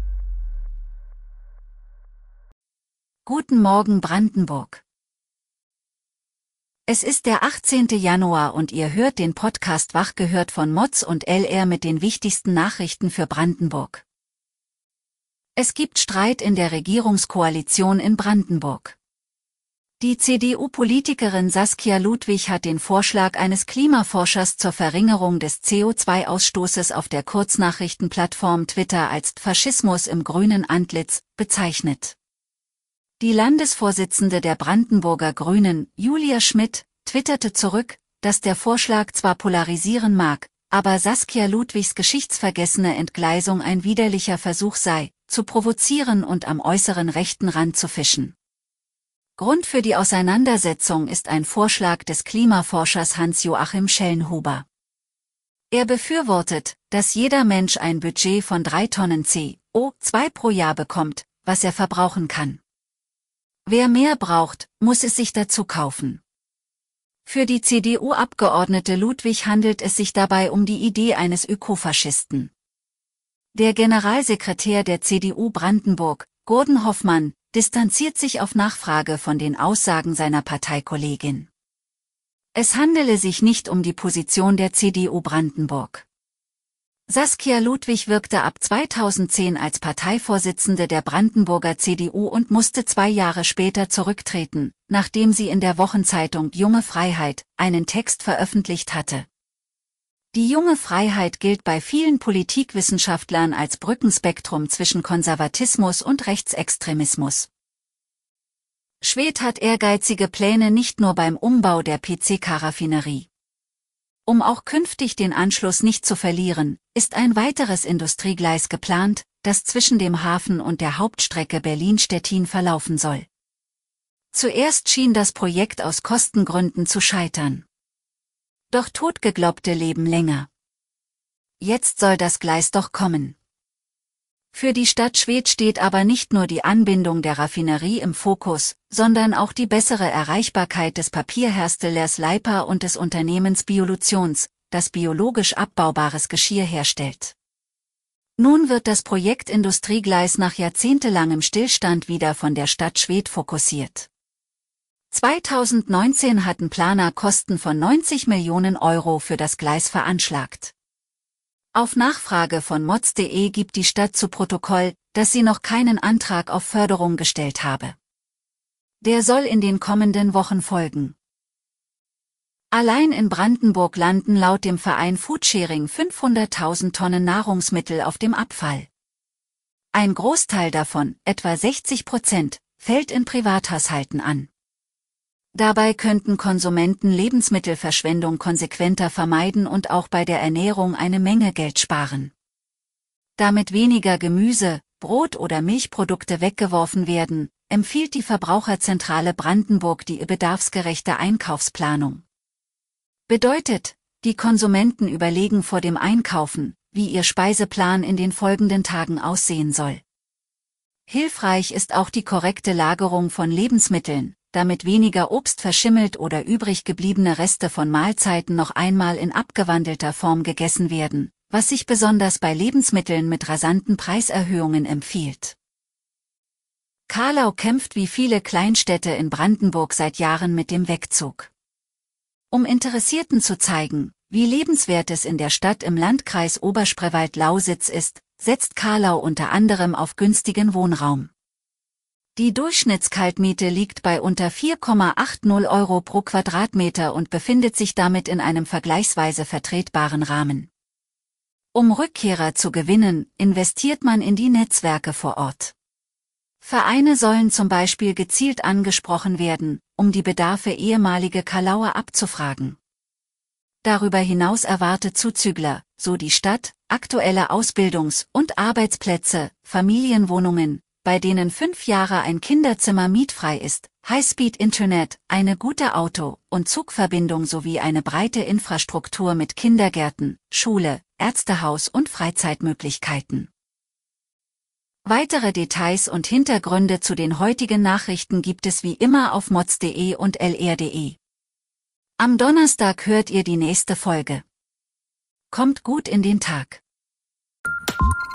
Guten Morgen Brandenburg. Es ist der 18. Januar und ihr hört den Podcast Wach gehört von Mods und LR mit den wichtigsten Nachrichten für Brandenburg. Es gibt Streit in der Regierungskoalition in Brandenburg. Die CDU-Politikerin Saskia Ludwig hat den Vorschlag eines Klimaforschers zur Verringerung des CO2-Ausstoßes auf der Kurznachrichtenplattform Twitter als Faschismus im grünen Antlitz bezeichnet. Die Landesvorsitzende der Brandenburger Grünen, Julia Schmidt, twitterte zurück, dass der Vorschlag zwar polarisieren mag, aber Saskia Ludwigs geschichtsvergessene Entgleisung ein widerlicher Versuch sei, zu provozieren und am äußeren rechten Rand zu fischen. Grund für die Auseinandersetzung ist ein Vorschlag des Klimaforschers Hans-Joachim Schellenhuber. Er befürwortet, dass jeder Mensch ein Budget von drei Tonnen CO2 pro Jahr bekommt, was er verbrauchen kann. Wer mehr braucht, muss es sich dazu kaufen. Für die CDU-Abgeordnete Ludwig handelt es sich dabei um die Idee eines Ökofaschisten. Der Generalsekretär der CDU Brandenburg, Gordon Hoffmann, distanziert sich auf Nachfrage von den Aussagen seiner Parteikollegin. Es handele sich nicht um die Position der CDU Brandenburg. Saskia Ludwig wirkte ab 2010 als Parteivorsitzende der Brandenburger CDU und musste zwei Jahre später zurücktreten, nachdem sie in der Wochenzeitung Junge Freiheit einen Text veröffentlicht hatte. Die junge Freiheit gilt bei vielen Politikwissenschaftlern als Brückenspektrum zwischen Konservatismus und Rechtsextremismus. Schwed hat ehrgeizige Pläne nicht nur beim Umbau der PCK-Raffinerie. Um auch künftig den Anschluss nicht zu verlieren, ist ein weiteres Industriegleis geplant, das zwischen dem Hafen und der Hauptstrecke Berlin-Stettin verlaufen soll. Zuerst schien das Projekt aus Kostengründen zu scheitern. Doch Totgeglaubte leben länger. Jetzt soll das Gleis doch kommen. Für die Stadt Schwedt steht aber nicht nur die Anbindung der Raffinerie im Fokus, sondern auch die bessere Erreichbarkeit des Papierherstellers Leipa und des Unternehmens Biolutions, das biologisch abbaubares Geschirr herstellt. Nun wird das Projekt Industriegleis nach jahrzehntelangem Stillstand wieder von der Stadt Schwedt fokussiert. 2019 hatten Planer Kosten von 90 Millionen Euro für das Gleis veranschlagt. Auf Nachfrage von mods.de gibt die Stadt zu Protokoll, dass sie noch keinen Antrag auf Förderung gestellt habe. Der soll in den kommenden Wochen folgen. Allein in Brandenburg landen laut dem Verein Foodsharing 500.000 Tonnen Nahrungsmittel auf dem Abfall. Ein Großteil davon, etwa 60 Prozent, fällt in Privathaushalten an. Dabei könnten Konsumenten Lebensmittelverschwendung konsequenter vermeiden und auch bei der Ernährung eine Menge Geld sparen. Damit weniger Gemüse, Brot oder Milchprodukte weggeworfen werden, empfiehlt die Verbraucherzentrale Brandenburg die bedarfsgerechte Einkaufsplanung. Bedeutet, die Konsumenten überlegen vor dem Einkaufen, wie ihr Speiseplan in den folgenden Tagen aussehen soll. Hilfreich ist auch die korrekte Lagerung von Lebensmitteln, damit weniger Obst verschimmelt oder übrig gebliebene Reste von Mahlzeiten noch einmal in abgewandelter Form gegessen werden, was sich besonders bei Lebensmitteln mit rasanten Preiserhöhungen empfiehlt. Karlau kämpft wie viele Kleinstädte in Brandenburg seit Jahren mit dem Wegzug. Um Interessierten zu zeigen, wie lebenswert es in der Stadt im Landkreis Oberspreewald-Lausitz ist, setzt Karlau unter anderem auf günstigen Wohnraum. Die Durchschnittskaltmiete liegt bei unter 4,80 Euro pro Quadratmeter und befindet sich damit in einem vergleichsweise vertretbaren Rahmen. Um Rückkehrer zu gewinnen, investiert man in die Netzwerke vor Ort. Vereine sollen zum Beispiel gezielt angesprochen werden, um die Bedarfe ehemalige Kalauer abzufragen. Darüber hinaus erwartet Zuzügler, so die Stadt, aktuelle Ausbildungs- und Arbeitsplätze, Familienwohnungen, bei denen fünf Jahre ein Kinderzimmer mietfrei ist, Highspeed-Internet, eine gute Auto- und Zugverbindung sowie eine breite Infrastruktur mit Kindergärten, Schule, Ärztehaus und Freizeitmöglichkeiten. Weitere Details und Hintergründe zu den heutigen Nachrichten gibt es wie immer auf mods.de und lr.de. Am Donnerstag hört ihr die nächste Folge. Kommt gut in den Tag.